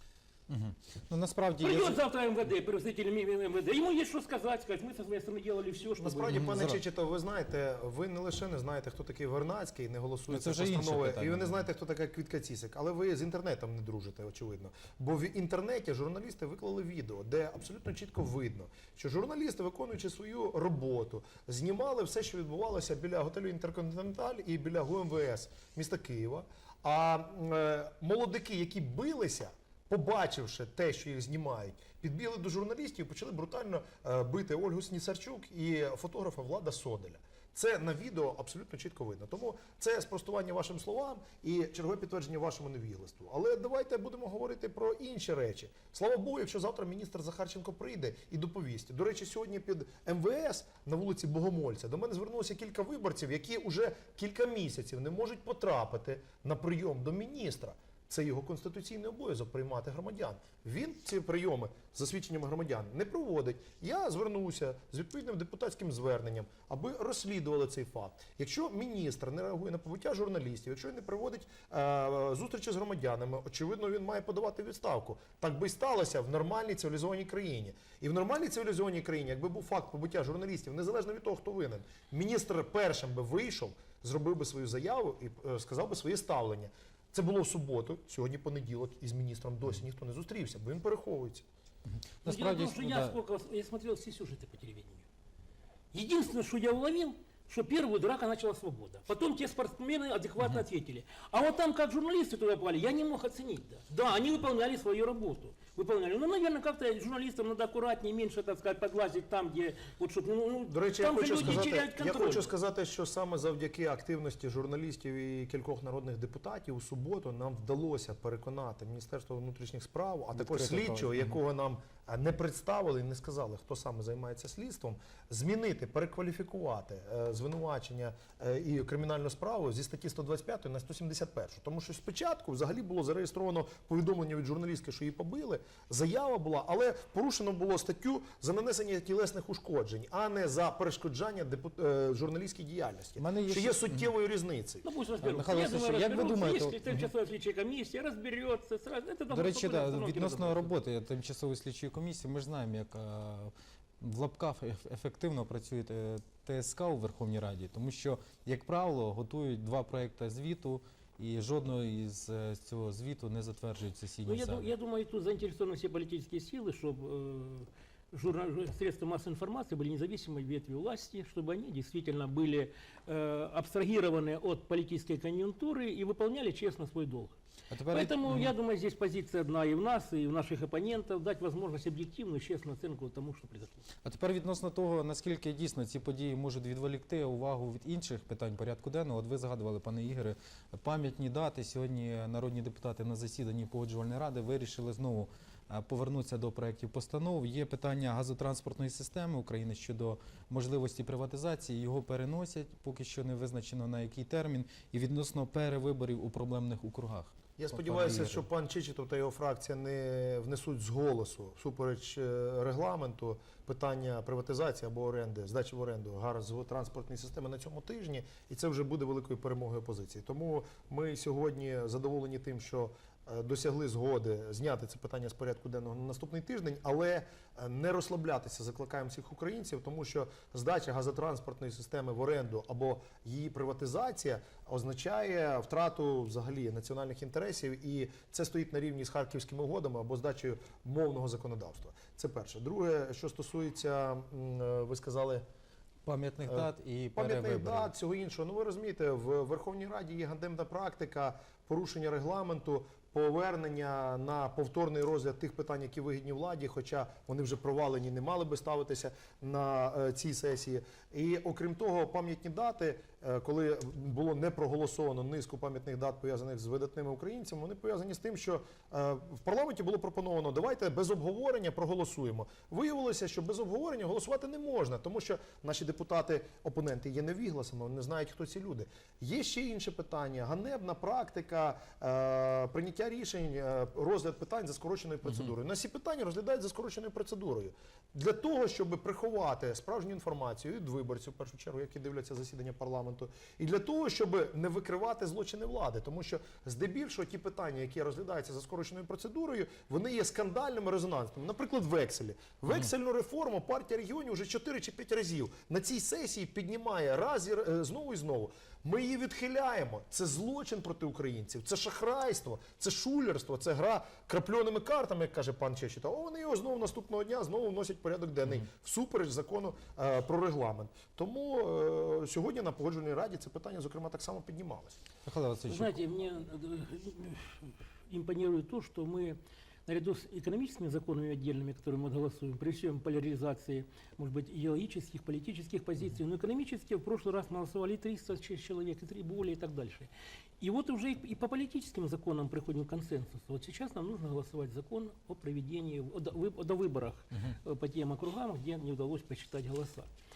Ну, насправді є... Придет завтра МВД, представитель МВД. Йому є що сказати, сказати, ми зі своєї сторони робили все, що Насправді, пане Чичито. ви знаєте, ви не лише не знаєте, хто такий Вернацький, не голосуєте Це постанови, і ви не знаєте, хто така Квітка Цісик, але ви з інтернетом не дружите, очевидно. Бо в інтернеті журналісти виклали відео, де абсолютно чітко видно, що журналісти, виконуючи свою роботу, знімали все, що відбувалося біля готелю Інтерконтиненталь і біля ГУМВС міста Києва. А е, молодики, які билися побачивши те, що їх знімають, підбігли до журналістів і почали брутально е, бити Ольгу Сніцарчук і фотографа Влада Соделя. Це на відео абсолютно чітко видно. Тому це спростування вашим словам і чергове підтвердження вашому невігластву. Але давайте будемо говорити про інші речі. Слава Богу, якщо завтра міністр Захарченко прийде і доповість. До речі, сьогодні під МВС на вулиці Богомольця до мене звернулося кілька виборців, які вже кілька місяців не можуть потрапити на прийом до міністра. Це його конституційний обов'язок приймати громадян. Він ці прийоми з засвідченнями громадян не проводить. Я звернувся з відповідним депутатським зверненням, аби розслідували цей факт. Якщо міністр не реагує на побиття журналістів, якщо він не проводить е, зустрічі з громадянами, очевидно, він має подавати відставку. Так би й сталося в нормальній цивілізованій країні. І в нормальній цивілізованій країні, якби був факт побиття журналістів, незалежно від того, хто винен, міністр першим би вийшов, зробив би свою заяву і е, сказав би своє ставлення. Це було в суботу, сьогодні понеділок, і з міністром досі ніхто не зустрівся, бо він переховується. Ну, дело я, сколько, я смотрел все сюжеты по телевидению. Единственное, что я уловил, что первую драка начала свобода. Потом те спортсмены адекватно ответили. А вот там, как журналисты туда попали, я не мог оценить. Да, да они выполняли свою работу. Выполняли. Ну, наверное, как-то журналистам надо аккуратнее, меньше, так сказать, подлазить там, где вот чтобы, ну, ну, До речі, я там же хочу, люди сказати, я контроль. хочу сказати, що саме завдяки активності журналістів і кількох народних депутатів у суботу нам вдалося переконати Міністерство внутрішніх справ, а також слідчого, якого нам не представили і не сказали, хто саме займається слідством, змінити, перекваліфікувати е, звинувачення е, і кримінальну справу зі статті 125 на 171. Тому що спочатку взагалі було зареєстровано повідомлення від журналістки, що її побили. Заява була, але порушено було статтю за нанесення тілесних ушкоджень, а не за перешкоджання депут... е, журналістській діяльності. Мене є Що є суттєвою різницею. Ну пусть разберутся. Михайло Я думаю, як ви думаєте, Если тимчасова слідча комісія розбереться, сразу, это До речі, да, відносно роботи тимчасової слідчої комісії, ми ж знаємо, як в лапках еф- ефективно працює е, ТСК у Верховній Раді, тому що, як правило, готують два проекти звіту, і жодного із е, цього звіту не затверджують сесійні Ну, я, я думаю, тут заінтересовані всі політичні сили, щоб силы, журнал, средства массовой информации были независимой ветви власти, чтобы они действительно были э, абстрагированы от политической конъюнктуры и выполняли честно свой долг. А теперь... Поэтому, я думаю, здесь позиция одна и в нас, і в наших опонентів, дати возможность об'єктивну, чесну оценку тому, що произошло. А тепер відносно того, наскільки дійсно ці події можуть відволікти увагу від інших питань порядку денного. От ви згадували, пане Ігоре, пам'ятні дати сьогодні. Народні депутати на засіданні погоджувальної ради вирішили знову повернутися до проєктів постанов. Є питання газотранспортної системи України щодо можливості приватизації. Його переносять, поки що не визначено на який термін, і відносно перевиборів у проблемних округах. Я сподіваюся, що пан Чичитов та його фракція не внесуть з голосу всупереч е, регламенту питання приватизації або оренди, здачі в оренду газотранспортної системи на цьому тижні, і це вже буде великою перемогою опозиції. Тому ми сьогодні задоволені тим, що досягли згоди зняти це питання з порядку денного на наступний тиждень, але е, не розслаблятися закликаємо всіх українців, тому що здача газотранспортної системи в оренду або її приватизація означає втрату взагалі національних інтересів, і це стоїть на рівні з харківськими угодами або здачею мовного законодавства. Це перше. Друге, що стосується, е, ви сказали. Пам'ятних Е, дат і Пам'ятних дат, всього іншого. Ну ви розумієте, в Верховній Раді є ганебна практика порушення регламенту, повернення на повторний розгляд тих питань, які вигідні владі, хоча вони вже провалені, не мали би ставитися на е, цій сесії. І окрім того, пам'ятні дати, коли було не проголосовано низку пам'ятних дат, пов'язаних з видатними українцями, вони пов'язані з тим, що е, в парламенті було пропоновано, давайте без обговорення проголосуємо. Виявилося, що без обговорення голосувати не можна, тому що наші депутати, опоненти є невігласами, вони не знають, хто ці люди. Є ще інше питання: ганебна практика е, прийняття рішень, е, розгляд питань за скороченою процедурою. На всі питання розглядають за скороченою процедурою для того, щоб приховати справжню інформацію від виборців, в першу чергу, які дивляться засідання парламенту, і для того, щоб не викривати злочини влади, тому що здебільшого ті питання, які розглядаються за скороченою процедурою, вони є скандальними резонансними. Наприклад, векселі. Вексельну реформу партія регіонів вже 4 чи 5 разів на цій сесії піднімає раз і е, знову і знову. Ми її відхиляємо. Це злочин проти українців, це шахрайство, це шулерство, це гра крапльоними картами, як каже пан Чечета. О, вони його знову наступного дня знову вносять порядок денний всупереч закону е, про регламент. Тому е, сьогодні на погоджувальній раді це питання, зокрема, так само піднімалось. Михайло Вы Васильович, знаете, мне э, наряду с экономическими законами отдельными, которые мы голосуем, при всем поляризации, может быть, идеологических, политических позиций, но экономически в прошлый раз мы голосовали 300 ч- человек, и 3 более и так дальше. И вот уже и по политическим законам приходим к консенсусу. Вот сейчас нам нужно голосовать закон о проведении, о, о довыборах э, по тем округам, где не удалось посчитать голоса.